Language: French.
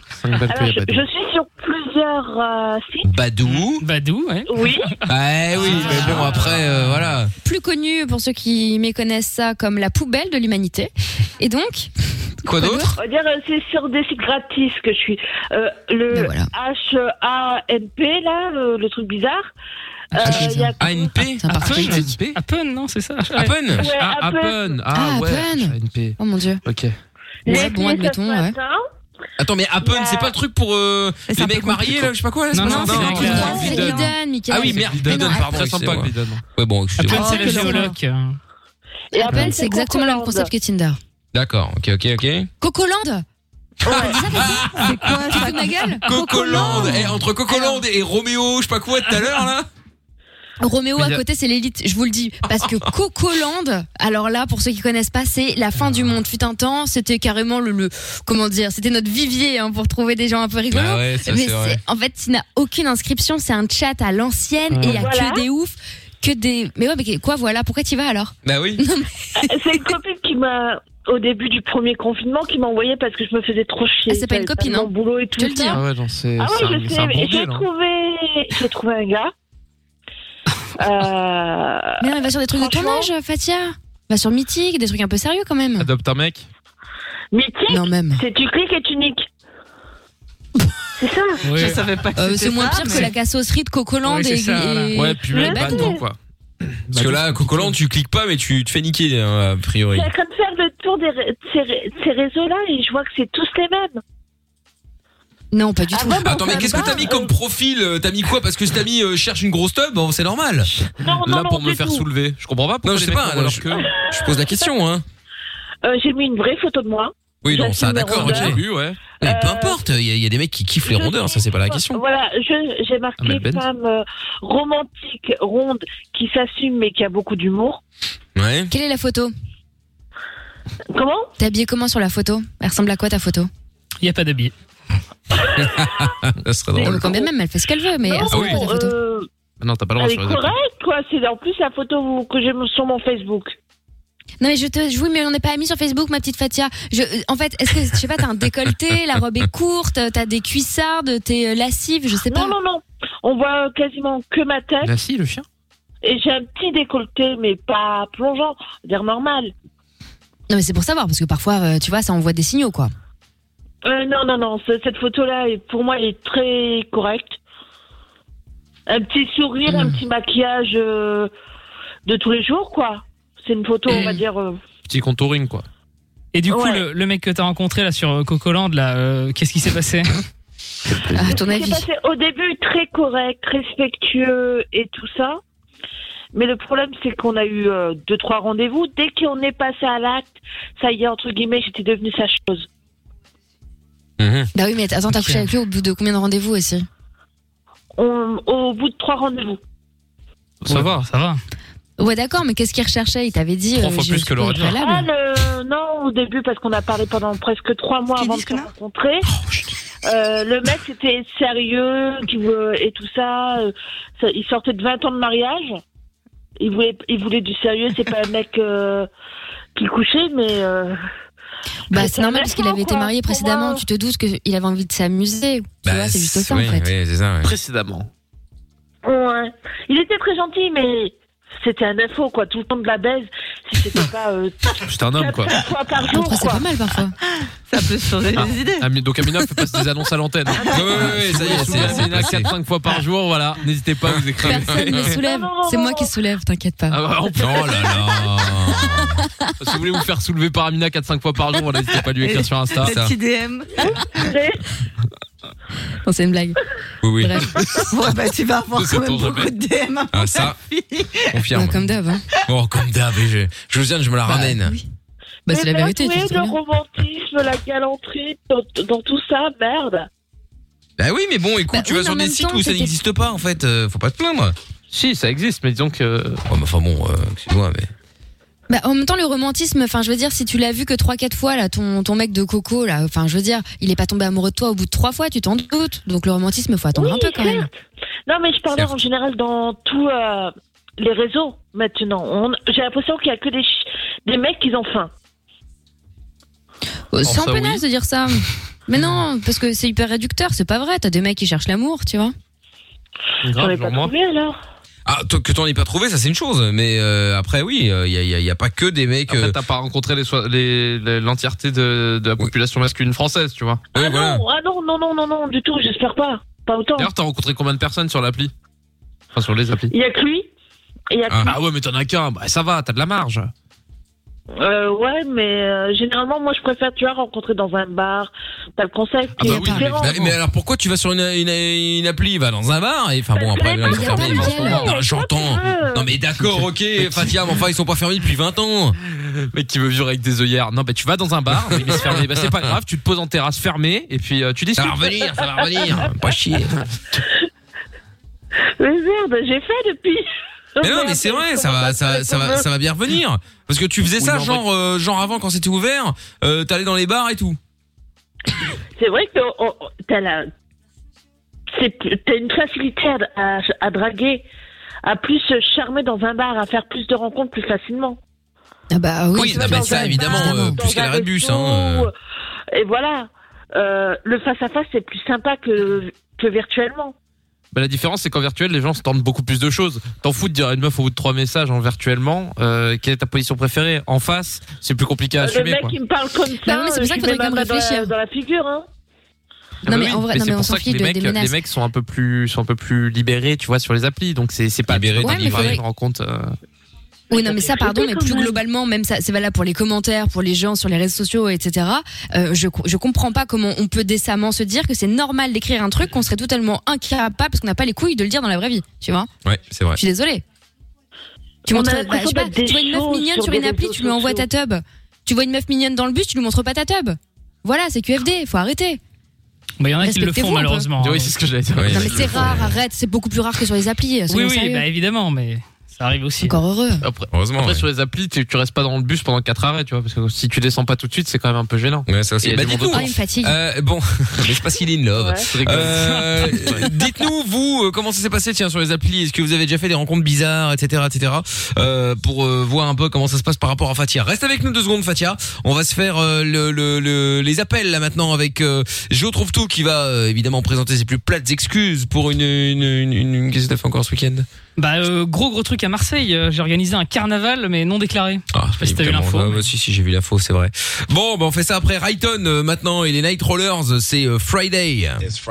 Cinq balles Alors, payées, je, bâtard. je suis sur plusieurs euh, sites, Badou. Badou, ouais. oui. Ah oui, mais bon, après, euh, voilà. Plus connu pour ceux qui méconnaissent ça comme la poubelle de l'humanité. Et donc, Quoi d'autre On va dire, euh, c'est sur des sites gratis que je suis. Euh, le Ben voilà. H-A-N-P, là, le, le truc bizarre. Euh, Ah, il y a- Ah, ANP c'est un parti Apple, politique. Appen, non, c'est ça ouais. Appen Ouais, Ah, Apple. Appen. Ah, Ah, ouais. Appen. ANP. Oh mon dieu. Ok. Ouais, les bon, filles, ça admettons, se ouais. matin. Attends, mais Appen, Ouais. c'est pas le truc pour euh, C'est les un peu mecs mariés, compliqué, là, je sais pas quoi, là, c'est Non, pas non, ça c'est Non, la non, classe. non, c'est Biden. Lidon, Michael. Ah oui, merde, Bidon, Bidon, pardon, Très excusez-moi. sympa, Bidon. Ouais, bon, excusez-moi. Appen, c'est Oh, la que géologue. hein. Et Apple, c'est exactement le même Coco-Land. concept que Tinder. D'accord, ok, ok, ok. Cocoland Ah, Ah. C'est quoi ça ma gueule Cocolande Eh, entre Cocolande et Roméo, je sais pas quoi, tout à l'heure, là Roméo Mais il y à a- côté, c'est l'élite, je vous le dis. Parce que Cocoland, alors là, pour ceux qui connaissent pas, c'est la fin du monde. Fut un temps, c'était carrément le, le- comment dire, c'était notre vivier hein, pour trouver des gens un peu rigolos. Ah ouais, ça, Mais c'est vrai. c'est- en fait, il n'a aucune inscription, c'est un chat à l'ancienne et il y a Voilà. que des oufs, que des. Mais ouais, mais quoi, voilà, pourquoi tu vas alors Bah oui. Euh, C'est une copine qui m'a, au début du premier confinement, qui m'a envoyé parce que je me faisais trop chier. Ah, c'est pas une J'avais copine, mon hein. boulot et tout te le dis, ça. hein. Ah ouais, j'en sais. Ah c'est oui, un- je c'est un sais, mais j'ai bordel. hein. trouvé, j'ai trouvé un gars. Euh, Mais non, mais va sur des trucs de Franchement. tournage, Fatia. Va sur Mythique, des trucs un peu sérieux quand même. Adopte un mec. mythique, Non, même. c'est tu cliques et tu niques. c'est ça. Ouais. savais pas Euh, c'est moins pire mais- que la cassoserie de Cocoland Ouais, c'est et, ça, voilà. et- Ouais, puis même Le bah, mec, non, il- quoi. Parce que là, Cocolande, tu cliques pas, mais tu te fais niquer, hein, a priori. Je suis en train de faire le tour des ré- de ces, ré- de ces réseaux-là et je vois que c'est tous les mêmes. Ah Non, pas du tout. Avant, dans Attends, mais un qu'est-ce que bar, t'as mis comme euh, profil euh, T'as mis quoi Parce que si t'as mis euh, cherche une grosse tub, bon, c'est normal. non, non, Là, non, pour me du faire tout. soulever. Je comprends pas pourquoi Non, je les sais mecs pas, envoient alors leur je- queue. Je pose la question, hein. Euh, J'ai mis une vraie photo de moi. Oui, non, ça, J'assume mes d'accord, Au ok. rondeurs. début, ouais. Mais peu Euh, importe, il y, a- il y a des mecs qui kiffent les Je rondeurs, ça, c'est pas la question. Voilà, je- j'ai Ah, mais marqué Ben. femme euh, romantique, ronde, qui s'assume mais qui a beaucoup d'humour. Ouais. Quelle est la photo Comment T'es habillée comment sur la photo Elle ressemble à quoi ta photo Il n'y a pas d'habillé. Ça serait Elle drôle. veut quand même, elle fait ce qu'elle veut, mais elle Non, ressemble à quoi ta photo euh, Ah Non, t'as pas le droit elle est sur les applis. correcte, quoi. C'est en plus la photo que j'ai sur mon Facebook. Non mais je te je- oui mais on n'est pas amis sur Facebook ma petite Fatia. Je euh, en fait est-ce que je sais pas t'as un décolleté, la robe est courte, t'as des cuissardes, t'es euh, lascive, je sais pas. Non, non, non. On voit quasiment que ma tête. Là, si, le chien. Et j'ai un petit décolleté, mais pas plongeant, on va dire normal. Non, mais c'est pour savoir parce que parfois euh, tu vois ça envoie des signaux quoi. Euh, non, non, non, ce- cette photo-là, est- pour moi, elle est très correcte. Un petit sourire, un petit maquillage euh, de tous les jours, quoi. C'est une photo, on va dire. euh, Petit contouring, quoi. Et du coup, Ouais. le, le mec que t'as rencontré là sur euh, Cocoland, là, euh, qu'est-ce qui s'est passé À ton C'est avis. passé au début très correct, respectueux et tout ça. Mais le problème, c'est qu'on a eu euh, deux, trois rendez-vous. Dès qu'on est passé à l'acte, ça y est, entre guillemets, j'étais devenue sa chose. Mhm. Bah oui mais attends t'as Ok. couché avec lui au bout de combien de rendez-vous aussi On- au bout de trois rendez-vous. Ça Ouais, va. ça va. Ouais d'accord mais qu'est-ce qu'il recherchait Il t'avait dit euh, Trois fois je plus que suppose, l'ordinaire. au préalable. Ah, le- non, au début, parce qu'on a parlé pendant presque trois mois Qui avant de disent se que non rencontrer. Oh, Euh, le mec, c'était euh, sérieux qui veut- et tout ça. Euh, ça- Il sortait de 20 ans de mariage. Il voulait, il voulait du sérieux, c'est pas un mec euh, qui couchait, mais. euh, Bah, mais c'est normal un parce qu'il avait été enfant, marié quoi. Pour précédemment. moi, Tu te doutes qu'il avait envie de s'amuser. Tu vois, c'est juste ça Bah, oui, en fait. oui, c'est ça. ouais. Précédemment. Ouais. Il était très gentil, mais c'était un info, quoi. Tout le temps de la baise. Si c'était pas euh, J'étais un homme, quoi. quatre fois par jour, Après, c'est quoi. pas mal parfois. Ça peut changer les idées. Ah, mais donc Amina fait passer des annonces à l'antenne. Ouais, ouais, ouais, ouais, ça y est, c'est- c'est Amina passé. 4-5 fois par jour, voilà. N'hésitez pas à vous écrire. Personne ne soulève. Non, non, non, C'est moi non. qui soulève, t'inquiète pas. Ah, bah, en plus, Oh là là. si vous voulez vous faire soulever par Amina 4-5 fois par jour, voilà, n'hésitez pas à lui écrire sur Insta. Le petit DM. Non, c'est une blague. Oui, oui. Bref, Ouais, bah, tu vas avoir Sait-on quand même jamais. beaucoup de DM. à Ah, ça, mon avis. confirme. bah, comme d'hab. Hein. Bon, Oh, comme d'hab, je, Josiane, je me la ramène. Bah, c'est la Mais vérité. Eh ben, oui, tu sais le bien. romantisme, la galanterie, dans, dans tout ça, merde. Bah oui, mais bon, écoute, Bah tu vas oui, mais sur en des même sites temps, où ça c'était- n'existe pas, en fait. euh, faut pas te plaindre. Si, ça existe, mais disons que. Ouais, mais enfin bon, euh, excuse-moi, mais. Bah, en même temps, le romantisme, enfin, je veux dire, si tu l'as vu que 3-4 fois, là, ton, ton mec de coco, là, enfin, je veux dire, il est pas tombé amoureux de toi au bout de 3 fois, tu t'en doutes. Donc, le romantisme, faut attendre Oui, un peu quand même. Non, mais je parlais Certes. en général dans tous euh, les réseaux maintenant. On- J'ai l'impression qu'il n'y a que des, chi- des mecs qui ont faim. Euh, C'est Enfin, un peu oui. naze de dire ça. Mais non, parce que c'est hyper réducteur, c'est pas vrai. T'as des mecs qui cherchent l'amour, tu vois. J'en Grave, ai pas genre moi. trouvé alors. Ah, toi, que t'en aies pas trouvé, ça c'est une chose. Mais euh, après, oui, il y, a, y a- y a pas que des mecs. Après, euh, t'as pas rencontré les soi- les- les- l'entièreté de, de la Oui. population masculine française, tu vois. ouais, ah, voilà. non, ah non, non, non, non, non, du tout, j'espère pas. Pas autant. D'ailleurs, t'as rencontré combien de personnes sur l'appli Enfin, sur les applis. Il n'y a que lui. Il y a que Ah. lui. Ah ouais, mais t'en as qu'un. Bah, ça va, t'as de la marge. Euh, ouais, mais euh, généralement, moi, je préfère, tu vois, rencontrer dans un bar. T'as le concept Ah qui bah est oui, mais- différent. Bah, mais alors pourquoi tu vas sur une, une, une appli, va dans un bar et enfin bon après Parce que ils les sont bars fermés. sont fermés. Non, j'entends. Ah. Euh, Non mais d'accord, ok, Fatia, mais enfin ils sont pas fermés depuis 20 ans. Mec qui veut vivre avec des œillères. Non, bah, tu vas dans un bar, mais c'est fermé. Bah, c'est pas grave, tu te poses en terrasse fermée et puis euh, tu Ça discutes. va revenir, ça va revenir. Pas chier. Mais merde, j'ai fait depuis. Mais non, mais c'est vrai, ça va, ça, ça va, ça va bien revenir. Parce que tu faisais Oui, ça mais en genre, euh, genre avant quand c'était ouvert, euh, t'allais dans les bars et tout. C'est vrai que on- on- t'as la, c'est- t'as une facilité à, à- à draguer, à plus charmer dans un bar, à faire plus de rencontres plus facilement. Ah bah oui, Oui, c'est ah bah, vrai, ça c'est évidemment, vrai. euh, Dans plus qu'à un l'arrêt de bus, resto, hein, euh. Et voilà, Euh, le face à face c'est plus sympa que que virtuellement. Bah, la différence, c'est qu'en virtuel, les gens se tentent beaucoup plus de choses. T'en fous de dire à une meuf au bout de trois messages en virtuellement, euh, quelle est ta position préférée En face, c'est plus compliqué à Euh, le assumer. mec quoi. qui me parle comme ça, Bah euh, oui, mais c'est pour ça qu'il je lui faudrait quand même mets ma main dans la- réfléchir. dans la figure. Hein. Ah Non, mais en vrai- non, bah c'est mais on pour s'en ça que fiche les de- mecs, des menaces. les mecs sont un peu plus, sont un peu plus libérés, tu vois, sur les applis. Donc c'est, c'est pas Libérés, c'est pas Ouais, mais pareil, faudrait- je me rends compte. euh, Oui, non, mais ça, pardon, mais Quand plus même. globalement, même ça, c'est valable pour les commentaires, pour les gens sur les réseaux sociaux, etc. Euh, je, co- je comprends pas comment on peut décemment se dire que c'est normal d'écrire un truc qu'on serait totalement incapable parce qu'on n'a pas les couilles de le dire dans la vraie vie, tu vois. Ouais, c'est vrai. Je suis désolée. Tu On montres, a bah, je l'impression sais pas, d'être des tu vois une meuf choses mignonne sur sur des une appli, réseaux tu lui envoies ta sociaux. tub. Tu vois une meuf mignonne dans le bus, tu lui montres pas ta tub. Voilà, c'est QFD, faut arrêter. Bah, il y en a qui le Respectez-vous un font peu. malheureusement. hein. Oui, c'est ce que j'allais dire. Ouais. Non, mais c'est rare, arrête, c'est beaucoup plus rare que sur les applis. oui, soyons oui, sérieux. bah, évidemment, mais ça arrive aussi. Encore heureux. Après, Heureusement. après, ouais. sur les applis, tu, tu restes pas dans le bus pendant quatre arrêts, tu vois, parce que si tu descends pas tout de suite, c'est quand même un peu gênant. Ouais, ça aussi. Et Bah, du monde dites-nous. Ah, il me fatigue. Euh, bon, mais c'est parce qu'il est in love. Ouais. Ah, Je rigole. Euh, dites-nous vous euh, comment ça s'est passé tiens sur les applis est-ce que vous avez déjà fait des rencontres bizarres etc etc euh, pour euh, voir un peu comment ça se passe par rapport à Fatia reste avec nous deux secondes Fatia on va se faire euh, le, le- le- les appels là maintenant avec euh, Jo trouve tout qui va euh, évidemment présenter ses plus plates excuses pour une une une, une, une- qu'est-ce que t'as fait encore ce week-end Bah, euh, gros gros truc à Marseille, euh, j'ai organisé un carnaval mais non déclaré. ah pas si t'as vu évidemment. l'info, Ouais, mais- ouais, si si j'ai vu l'info c'est vrai bon bah on fait ça après Rayton euh, maintenant et les Night Rollers c'est euh, Friday